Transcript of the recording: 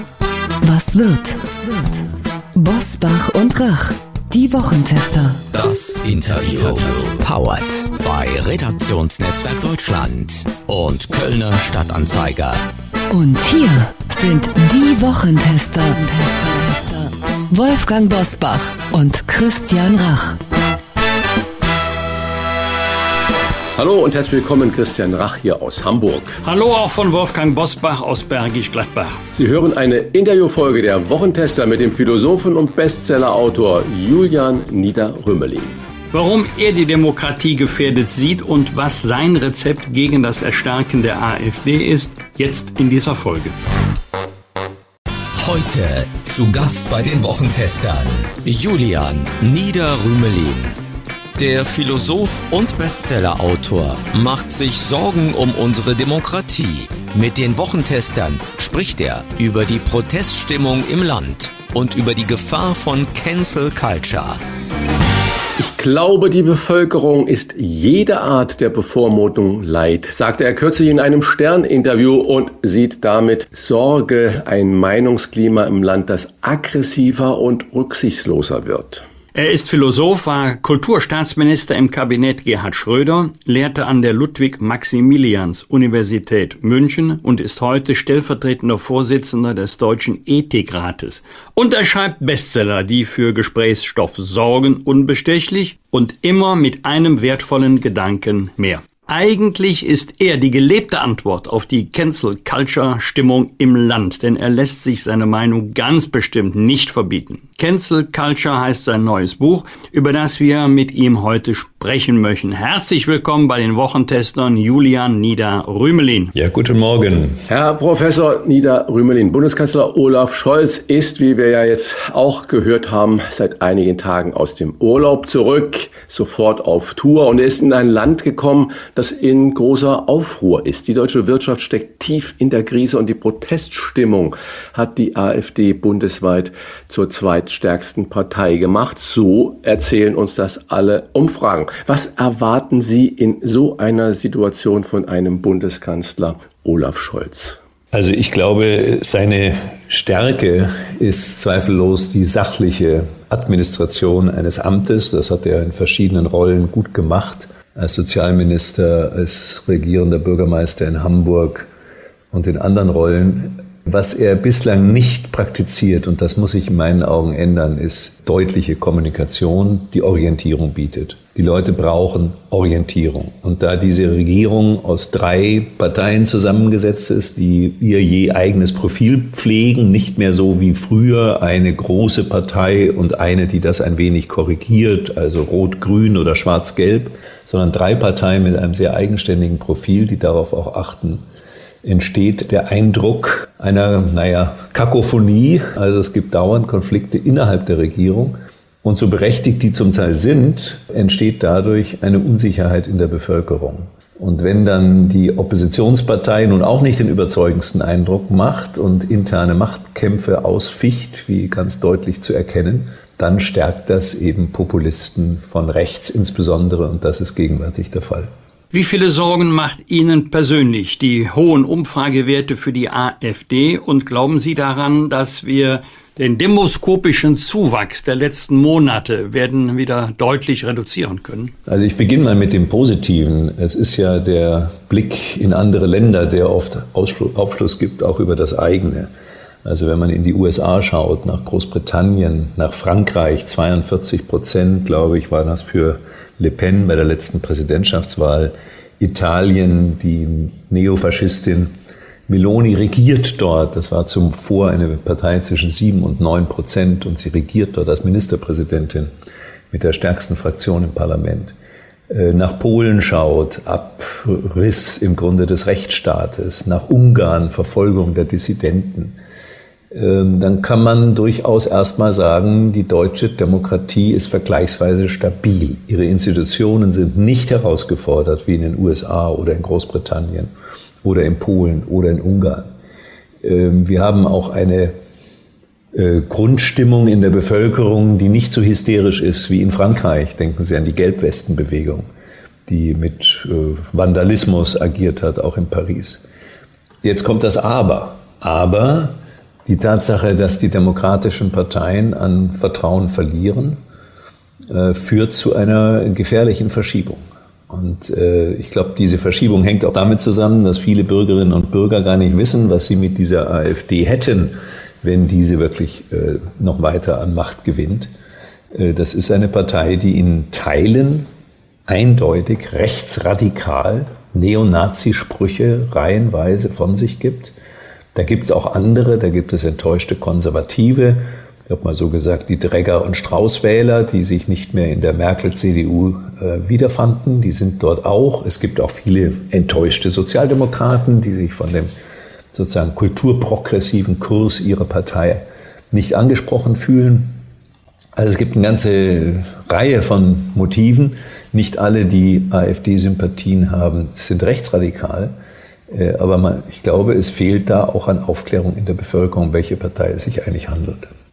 Was wird? Bosbach und Rach, die Wochentester. Das Interview. Powered bei Redaktionsnetzwerk Deutschland und Kölner Stadtanzeiger. Und hier sind die Wochentester. Wolfgang Bosbach und Christian Rach. Hallo und herzlich willkommen, Christian Rach hier aus Hamburg. Hallo auch von Wolfgang Bosbach aus Bergisch Gladbach. Sie hören eine Interviewfolge der Wochentester mit dem Philosophen und Bestsellerautor Julian Nieder-Rümmelin. Warum er die Demokratie gefährdet sieht und was sein Rezept gegen das Erstarken der AfD ist, jetzt in dieser Folge. Heute zu Gast bei den Wochentestern Julian Nieder-Rümelin. Der Philosoph und Bestsellerautor macht sich Sorgen um unsere Demokratie. Mit den Wochentestern spricht er über die Proteststimmung im Land und über die Gefahr von Cancel Culture. Ich glaube, die Bevölkerung ist jede Art der Bevormutung leid, sagte er kürzlich in einem Stern-Interview und sieht damit Sorge, ein Meinungsklima im Land, das aggressiver und rücksichtsloser wird. Er ist Philosoph, war Kulturstaatsminister im Kabinett Gerhard Schröder, lehrte an der Ludwig-Maximilians-Universität München und ist heute stellvertretender Vorsitzender des Deutschen Ethikrates. Und er schreibt Bestseller, die für Gesprächsstoff sorgen, unbestechlich und immer mit einem wertvollen Gedanken mehr. Eigentlich ist er die gelebte Antwort auf die Cancel Culture Stimmung im Land, denn er lässt sich seine Meinung ganz bestimmt nicht verbieten. Cancel Culture heißt sein neues Buch, über das wir mit ihm heute sprechen möchten. Herzlich willkommen bei den Wochentestern Julian Nieder-Rümelin. Ja, guten Morgen. Herr Professor Nieder-Rümelin, Bundeskanzler Olaf Scholz ist, wie wir ja jetzt auch gehört haben, seit einigen Tagen aus dem Urlaub zurück, sofort auf Tour und er ist in ein Land gekommen, das in großer Aufruhr ist. Die deutsche Wirtschaft steckt tief in der Krise und die Proteststimmung hat die AfD bundesweit zur zweitstärksten Partei gemacht. So erzählen uns das alle Umfragen. Was erwarten Sie in so einer Situation von einem Bundeskanzler Olaf Scholz? Also ich glaube, seine Stärke ist zweifellos die sachliche Administration eines Amtes. Das hat er in verschiedenen Rollen gut gemacht als Sozialminister, als regierender Bürgermeister in Hamburg und in anderen Rollen. Was er bislang nicht praktiziert, und das muss sich in meinen Augen ändern, ist deutliche Kommunikation, die Orientierung bietet. Die Leute brauchen Orientierung. Und da diese Regierung aus drei Parteien zusammengesetzt ist, die ihr je eigenes Profil pflegen, nicht mehr so wie früher eine große Partei und eine, die das ein wenig korrigiert, also rot-grün oder schwarz-gelb, sondern drei Parteien mit einem sehr eigenständigen Profil, die darauf auch achten, entsteht der Eindruck einer, naja, Kakophonie. Also es gibt dauernd Konflikte innerhalb der Regierung. Und so berechtigt die zum Teil sind, entsteht dadurch eine Unsicherheit in der Bevölkerung. Und wenn dann die Oppositionspartei nun auch nicht den überzeugendsten Eindruck macht und interne Machtkämpfe ausficht, wie ganz deutlich zu erkennen, dann stärkt das eben Populisten von rechts insbesondere und das ist gegenwärtig der Fall. Wie viele Sorgen macht Ihnen persönlich die hohen Umfragewerte für die AfD und glauben Sie daran, dass wir den demoskopischen Zuwachs der letzten Monate werden wieder deutlich reduzieren können? Also ich beginne mal mit dem Positiven. Es ist ja der Blick in andere Länder, der oft Aufschluss gibt, auch über das eigene. Also wenn man in die USA schaut, nach Großbritannien, nach Frankreich, 42 Prozent, glaube ich, war das für Le Pen bei der letzten Präsidentschaftswahl. Italien, die Neofaschistin Meloni regiert dort. Das war zum Vor eine Partei zwischen sieben und neun Prozent und sie regiert dort als Ministerpräsidentin mit der stärksten Fraktion im Parlament. Äh, nach Polen schaut, Abriss im Grunde des Rechtsstaates, nach Ungarn, Verfolgung der Dissidenten, ähm, dann kann man durchaus erstmal sagen, die deutsche Demokratie ist vergleichsweise stabil. Ihre Institutionen sind nicht herausgefordert wie in den USA oder in Großbritannien oder in Polen oder in Ungarn. Ähm, wir haben auch eine äh, Grundstimmung in der Bevölkerung, die nicht so hysterisch ist wie in Frankreich. Denken Sie an die Gelbwestenbewegung, die mit äh, Vandalismus agiert hat, auch in Paris. Jetzt kommt das Aber. Aber die Tatsache, dass die demokratischen Parteien an Vertrauen verlieren, äh, führt zu einer gefährlichen Verschiebung. Und äh, ich glaube, diese Verschiebung hängt auch damit zusammen, dass viele Bürgerinnen und Bürger gar nicht wissen, was sie mit dieser AfD hätten, wenn diese wirklich äh, noch weiter an Macht gewinnt. Äh, das ist eine Partei, die in Teilen eindeutig rechtsradikal Neonazi-Sprüche reihenweise von sich gibt. Da gibt es auch andere, da gibt es enttäuschte Konservative, ich habe mal so gesagt, die Dregger- und Straußwähler, die sich nicht mehr in der Merkel-CDU äh, wiederfanden, die sind dort auch. Es gibt auch viele enttäuschte Sozialdemokraten, die sich von dem sozusagen kulturprogressiven Kurs ihrer Partei nicht angesprochen fühlen. Also es gibt eine ganze Reihe von Motiven. Nicht alle, die AfD-Sympathien haben, sind rechtsradikal. Äh, aber man, ich glaube, es fehlt da auch an Aufklärung in der Bevölkerung, welche Partei es sich eigentlich handelt.